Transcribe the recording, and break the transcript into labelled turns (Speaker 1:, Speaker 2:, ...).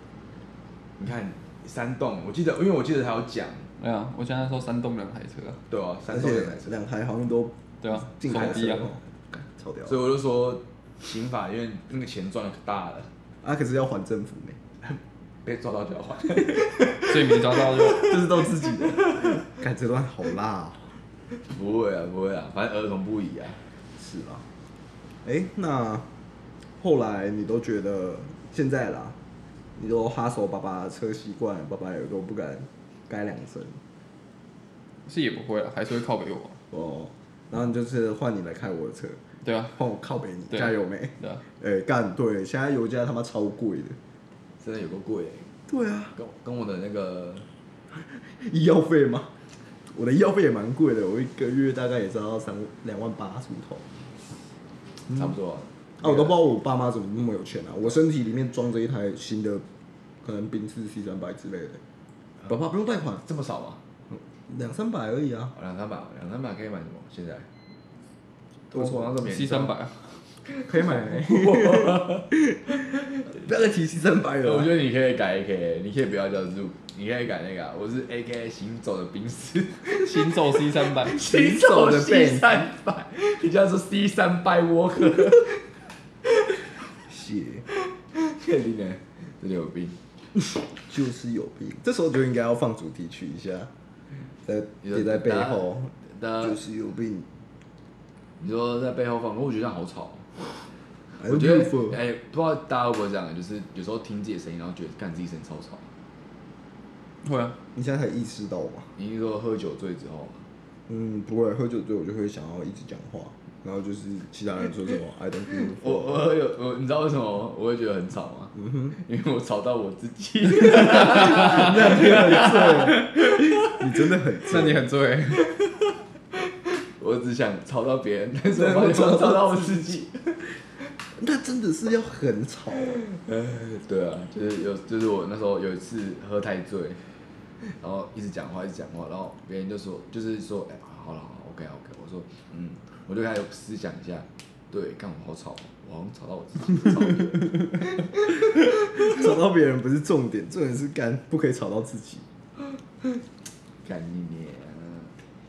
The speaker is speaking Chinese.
Speaker 1: 你看三栋，我记得，因为我记得他有讲，
Speaker 2: 对啊，我家那时候三栋两台车啊，
Speaker 1: 对啊，
Speaker 3: 而
Speaker 1: 三栋
Speaker 3: 且
Speaker 1: 两台车，
Speaker 3: 两台好像都
Speaker 2: 对啊，
Speaker 3: 进台
Speaker 2: 双逼啊
Speaker 3: 车，哦，干超屌。
Speaker 1: 所以我就说，刑法因为那个钱赚的可大了，
Speaker 3: 啊，可是要还政府呢，
Speaker 1: 被抓到就要还。
Speaker 2: 所以没抓到就
Speaker 3: 就是都自己的。 看这段好辣、哦，
Speaker 1: 不会啊，不会啊，反正儿童不宜啊。
Speaker 3: 是啦。哎、那后来你都觉得现在啦，你都哈手爸爸的车习惯了，爸爸也都不敢该两声
Speaker 2: 是也不会啊，还是会靠北我啊，
Speaker 3: 哦。然后你就是换你来开我的车，
Speaker 2: 对啊，
Speaker 3: 换我靠北你，
Speaker 2: 对
Speaker 3: 加油妹。
Speaker 2: 对啊，
Speaker 3: 哎、干对，现在油价他妈超贵的。
Speaker 1: 真的有个贵欸、
Speaker 3: 对啊，
Speaker 1: 跟跟我的那个，
Speaker 3: 医药费吗？我的医药费也蛮贵的，我一个月大概也是要三两万八出头。
Speaker 1: 差不多啊。
Speaker 3: 啊，我都不知道我爸妈怎么那么有钱啊！我身体里面装着一台新的，可能宾士 C 三百之类的，爸爸不用贷款，
Speaker 1: 这么少吗？
Speaker 3: 两三百而已啊。
Speaker 1: 哦两三百，两三百可以买什么？现在
Speaker 3: 我说
Speaker 1: 那个免
Speaker 2: C 三百啊，
Speaker 3: 可以买、 不要再提 C 三百了
Speaker 1: 我
Speaker 3: 啊。
Speaker 1: 觉得你可以改 AK，你可以不要叫 Zoo，你可以改那个、啊，我是 AK 行走的冰丝，
Speaker 2: 行走 C 三百，
Speaker 3: 行走的
Speaker 1: C
Speaker 3: Benz
Speaker 1: 三百，你叫做 C 三百 Walker，
Speaker 3: 血
Speaker 1: 确定的，这里有病。
Speaker 3: 就是有病，这时候就应该要放主题曲一下，在
Speaker 1: 你说
Speaker 3: 叠在背后，
Speaker 1: 那
Speaker 3: 就是有病。
Speaker 1: 啊你说在背后放，我觉得这样好吵哦。我
Speaker 3: 我
Speaker 1: 觉
Speaker 3: 觉
Speaker 1: 得
Speaker 3: 得，
Speaker 1: 哎、不知道大家会不会这样，就是有时候听自己的声音，然后觉得干自己声音超吵。
Speaker 2: 会啊，
Speaker 3: 你现在才意识到吗？
Speaker 1: 你是说喝酒醉之后吗？
Speaker 3: 嗯，不会，喝酒醉我就会想要一直讲话，然后就是其他人说什么 I don't give a
Speaker 1: 我
Speaker 3: fuck，
Speaker 1: 我喝酒，我你知道为什么我会觉得很吵吗？因为我吵到我自 己。
Speaker 3: 你真的很
Speaker 2: 那你很醉，
Speaker 1: 我只想吵到别人，但是我发现我吵到我自己。
Speaker 3: 那真的是要很吵欸、
Speaker 1: 对啊，就是有，就是我那时候有一次喝太醉，然后一直讲话，一直讲话，然后别人就说，就是说，哎、好了好了，OK OK，我说，嗯，我就开始思想一下，对，干我好吵哦，我好像吵到我自己，吵别人
Speaker 3: 吵到别人不是重点，重点是干不可以吵到自己。
Speaker 1: 干你娘！